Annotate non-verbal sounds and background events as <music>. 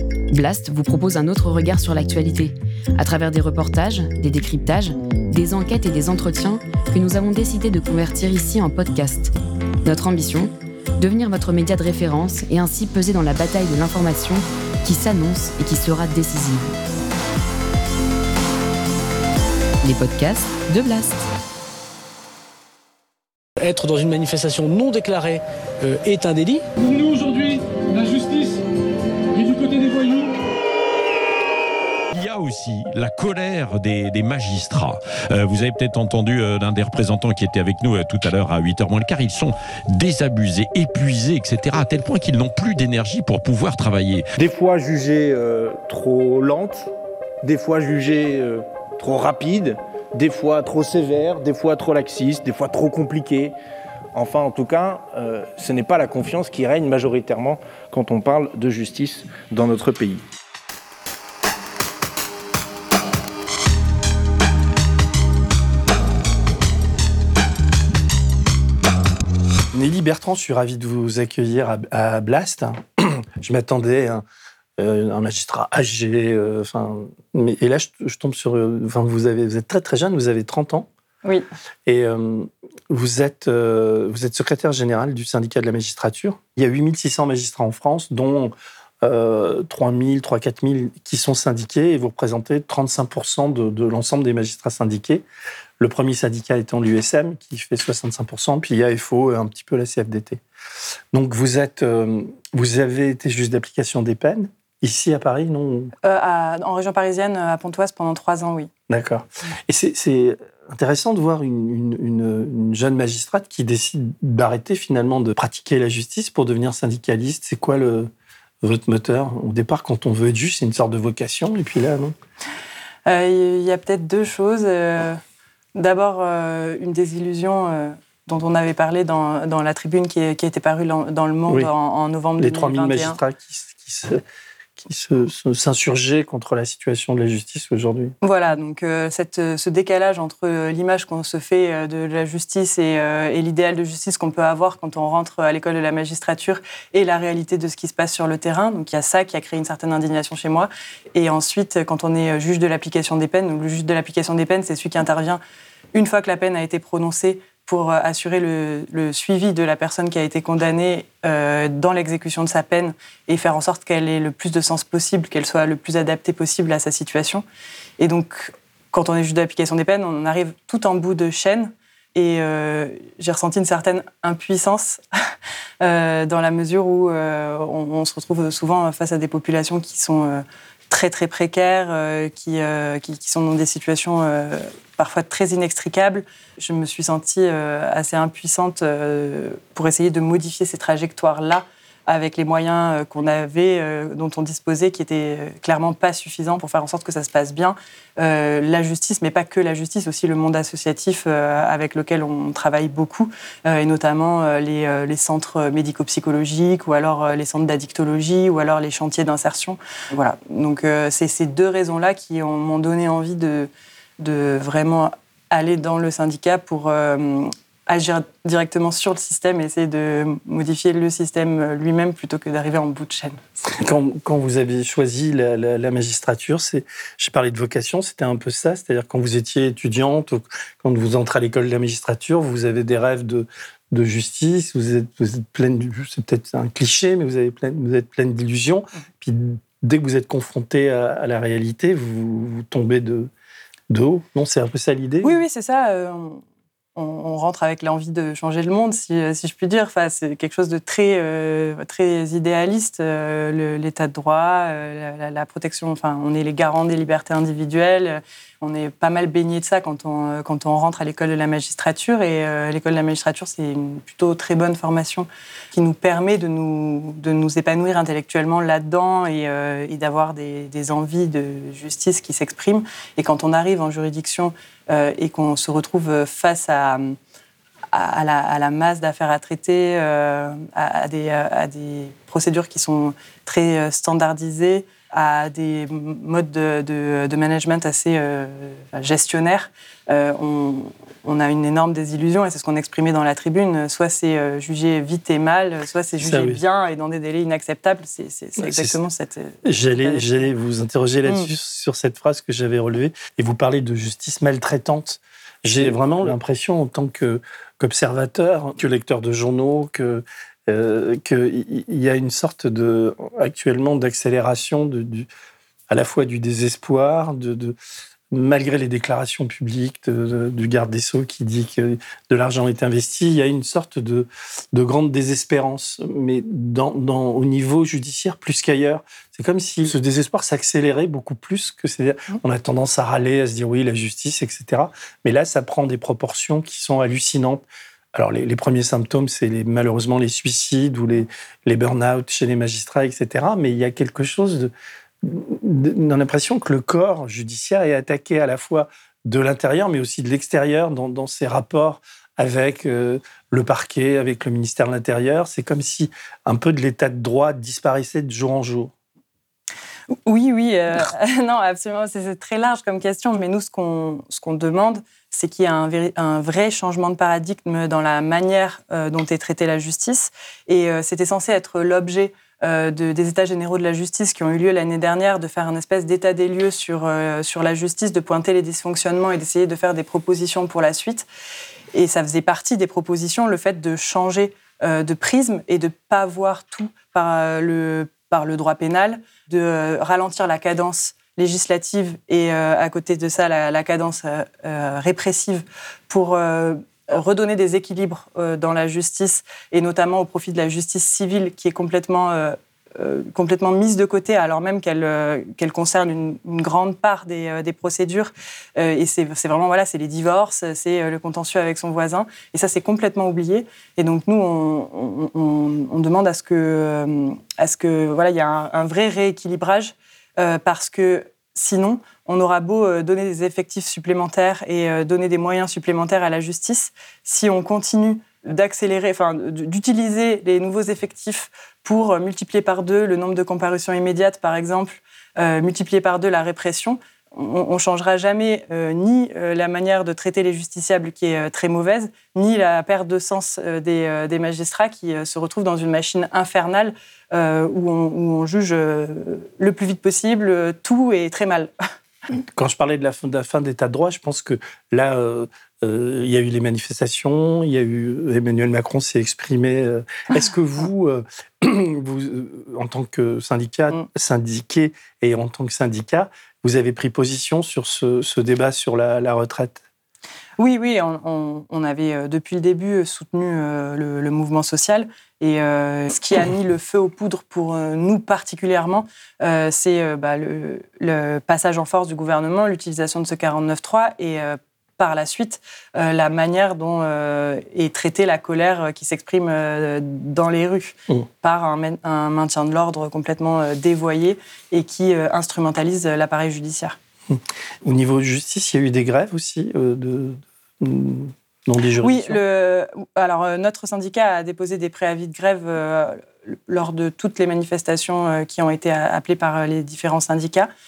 Blast vous propose un autre regard sur l'actualité, à travers des reportages, des décryptages, des enquêtes et des entretiens que nous avons décidé de convertir ici en podcast. Notre ambition Devenir votre média de référence et ainsi peser dans la bataille de l'information qui s'annonce et qui sera décisive. Les podcasts de Blast. Être dans une manifestation non déclarée euh, est un délit. Pour nous aujourd'hui, la justice est du côté des voyous. Il y a aussi la colère des, des magistrats. Euh, vous avez peut-être entendu euh, l'un des représentants qui était avec nous euh, tout à l'heure à 8h moins le quart. Ils sont désabusés, épuisés, etc. à tel point qu'ils n'ont plus d'énergie pour pouvoir travailler. Des fois jugées euh, trop lentes, des fois jugées euh, trop rapides, des fois trop sévères, des fois trop laxistes, des fois trop compliquées. Enfin, en tout cas, euh, ce n'est pas la confiance qui règne majoritairement quand on parle de justice dans notre pays. Nelly Bertrand, je suis ravi de vous accueillir à, Blast. <clears throat> je m'attendais euh, un magistrat âgé, euh, enfin, mais et là je, je tombe sur, euh, enfin, vous avez, vous êtes très très jeune, vous avez 30 ans Oui, et euh, vous êtes, euh, vous êtes secrétaire général du syndicat de la magistrature. Il y a 8600 magistrats en France, dont euh, 3000, 3 4000 qui sont syndiqués et vous représentez 35% de, de l'ensemble des magistrats syndiqués. Le premier syndicat étant l'USM qui fait 65%, puis il y a FO et un petit peu la CFDT. Donc vous êtes, euh, vous avez été juge d'application des peines ici à Paris, non? Euh, à- en région parisienne, à Pontoise, pendant trois ans, oui. D'accord. Et c'est- intéressant de voir une, une- une- une jeune magistrate qui décide d'arrêter finalement de pratiquer la justice pour devenir syndicaliste. C'est quoi le, votre moteur? Au départ, quand on veut être juge, c'est une sorte de vocation, et puis là, non? Euh, Il y a peut-être deux choses. Euh, D'abord, euh, une désillusion dont on avait parlé dans, dans la tribune qui, est- qui a été parue dans, Le Monde Oui. en, en novembre Les 3000 2021. magistrats qui, s- qui se qui s'insurgeaient contre la situation de la justice aujourd'hui. Voilà, donc euh, euh, ce décalage entre euh, l'image qu'on se fait de la justice et, l'idéal de justice qu'on peut avoir quand on rentre à l'école de la magistrature et la réalité de ce qui se passe sur le terrain. Donc il y a ça qui a créé une certaine indignation chez moi. Et ensuite, quand on est juge de l'application des peines, le juge de l'application des peines, c'est celui qui intervient une fois que la peine a été prononcée pour euh, assurer le, suivi de la personne qui a été condamnée euh, dans l'exécution de sa peine et faire en sorte qu'elle ait le plus de sens possible, qu'elle soit le plus adaptée possible à sa situation. Et donc, quand on est juge d'application des peines, on arrive tout en bout de chaîne. Et euh, j'ai ressenti une certaine impuissance <laughs> dans la mesure où on, se retrouve souvent face à des populations qui sont très très précaires, euh, qui, euh, qui, qui sont dans des situations euh, parfois très inextricables. Je me suis sentie assez impuissante pour essayer de modifier ces trajectoires-là avec les moyens euh, qu'on avait, euh, dont on disposait, qui étaient euh, clairement pas suffisants pour faire en sorte que ça se passe bien. La justice, mais pas que la justice, aussi le monde associatif avec lequel on travaille beaucoup, et notamment les, centres médico-psychologiques, ou alors les centres d'addictologie, ou alors les chantiers d'insertion. Voilà. Donc c'est ces deux raisons-là qui ont- m'ont donné envie de, vraiment aller dans le syndicat pour agir directement sur le système et essayer de modifier le système lui-même plutôt que d'arriver en bout de chaîne. Quand, quand vous avez choisi la, la- la magistrature, c'est, j'ai parlé de vocation, c'était un peu ça, c'est-à-dire quand vous étiez étudiante, ou quand vous entrez à l'école de la magistrature, vous avez des rêves de, de justice, vous êtes, vous êtes pleine, c'est peut-être un cliché, mais vous, avez plein, vous êtes pleine d'illusions. Puis dès que vous êtes confronté à, à la réalité, vous, vous tombez de, de haut. Non, c'est un peu ça l'idée? Oui, oui, c'est ça. euh, on, on- rentre avec l'envie de changer le monde, si, euh, si je puis dire. Enfin, c'est quelque chose de très, euh, très idéaliste. euh, L'état de droit, la- la protection. Enfin, on est les garants des libertés individuelles. On est pas mal baigné de ça quand on, euh, quand on rentre à l'école de la magistrature. Et euh, l'école de la magistrature, c'est une plutôt très bonne formation qui nous permet de nous, de nous épanouir intellectuellement là-dedans et, euh, d'avoir des, des envies de justice qui s'expriment. Et quand on arrive en juridiction et qu'on se retrouve face à, la, à la masse d'affaires à traiter, à, des, à des procédures qui sont très standardisées, à des modes de, management assez gestionnaires, on, on, a une énorme désillusion et c'est ce qu'on exprimait dans la tribune. Soit c'est jugé vite et mal, soit c'est jugé bien et dans des délais inacceptables. C'est exactement cette. J'allais vous interroger là-dessus mm. sur cette phrase que j'avais relevée et vous parlez de justice maltraitante. J'ai vraiment l'impression, en tant qu'observateur, que lecteur de journaux, que euh, qu'il y a une sorte de actuellement d'accélération à la fois du désespoir, de, malgré les déclarations publiques du garde des Sceaux qui dit que de l'argent est investi, il y a une sorte de, grande désespérance, mais dans, au niveau judiciaire plus qu'ailleurs. C'est comme si ce désespoir s'accélérait beaucoup plus que c'est. On a tendance à râler, à se dire oui, la justice, etc. Mais là, ça prend des proportions qui sont hallucinantes. Alors, les, premiers symptômes, c'est malheureusement les suicides ou les, burn-out chez les magistrats, etc. Mais il y a quelque chose de, on a l'impression que le corps judiciaire est attaqué à la fois de l'intérieur, mais aussi de l'extérieur dans, ses rapports avec euh, le parquet, avec le ministère de l'Intérieur. C'est comme si un peu de l'état de droit disparaissait de jour en jour. Oui, oui, euh, <laughs> non, absolument. C'est très large comme question, mais nous, ce qu'on ce demande, c'est qu'il y ait un, vrai changement de paradigme dans la manière euh, dont est traitée la justice. Et c'était censé être l'objet euh, des États généraux de la justice qui ont eu lieu l'année dernière, de faire un espèce d'état des lieux sur, euh, sur la justice, de pointer les dysfonctionnements et d'essayer de faire des propositions pour la suite. Et ça faisait partie des propositions, le fait de changer euh, de prisme et de ne pas voir tout par le, par le droit pénal, de ralentir la cadence législative et à côté de ça la, cadence répressive pour redonner des équilibres euh, dans la justice, et notamment au profit de la justice civile qui est complètement, euh, euh, complètement mise de côté, alors même qu'elle qu'elle concerne une, grande part des, des procédures. et c'est vraiment, voilà, c'est les divorces, c'est le contentieux avec son voisin, et ça, c'est complètement oublié. Et donc, nous, on, on, demande à ce que, à ce que voilà, il y a un vrai rééquilibrage, parce que sinon, on aura beau euh, donner des effectifs supplémentaires et euh, donner des moyens supplémentaires à la justice, si on continue d'accélérer, enfin, d'utiliser les nouveaux effectifs pour euh, multiplier par deux le nombre de comparutions immédiates, par exemple, multiplier par deux la répression, on, ne changera jamais ni la manière de traiter les justiciables qui est très mauvaise, ni la perte de sens des, magistrats qui se retrouvent dans une machine infernale où on, où, on, juge le plus vite possible tout est très mal. <laughs> Quand je parlais de la fin, de d'état de droit, je pense que là, euh, euh, il y a eu les manifestations, il y a eu Emmanuel Macron s'est exprimé. Euh. Est-ce que vous, <clears throat> vous, en tant que syndicat, mm. syndiqué et en tant que syndicat, vous avez pris position sur ce, débat sur la retraite? Oui, oui, on, avait euh, depuis le début soutenu euh, le, mouvement social. Et euh, ce qui a mis le feu aux poudres pour nous particulièrement, c'est bah, le, passage en force du gouvernement, l'utilisation de ce 49.3 et par la suite la manière dont est traitée la colère qui s'exprime dans les rues mmh. par un, un, maintien de l'ordre complètement dévoyé et qui instrumentalise l'appareil judiciaire. Au niveau de justice, il y a eu des grèves aussi de, non des Oui, le, alors euh, notre syndicat a déposé des préavis de grève euh, lors de toutes les manifestations euh, qui ont été appelées par les différents syndicats.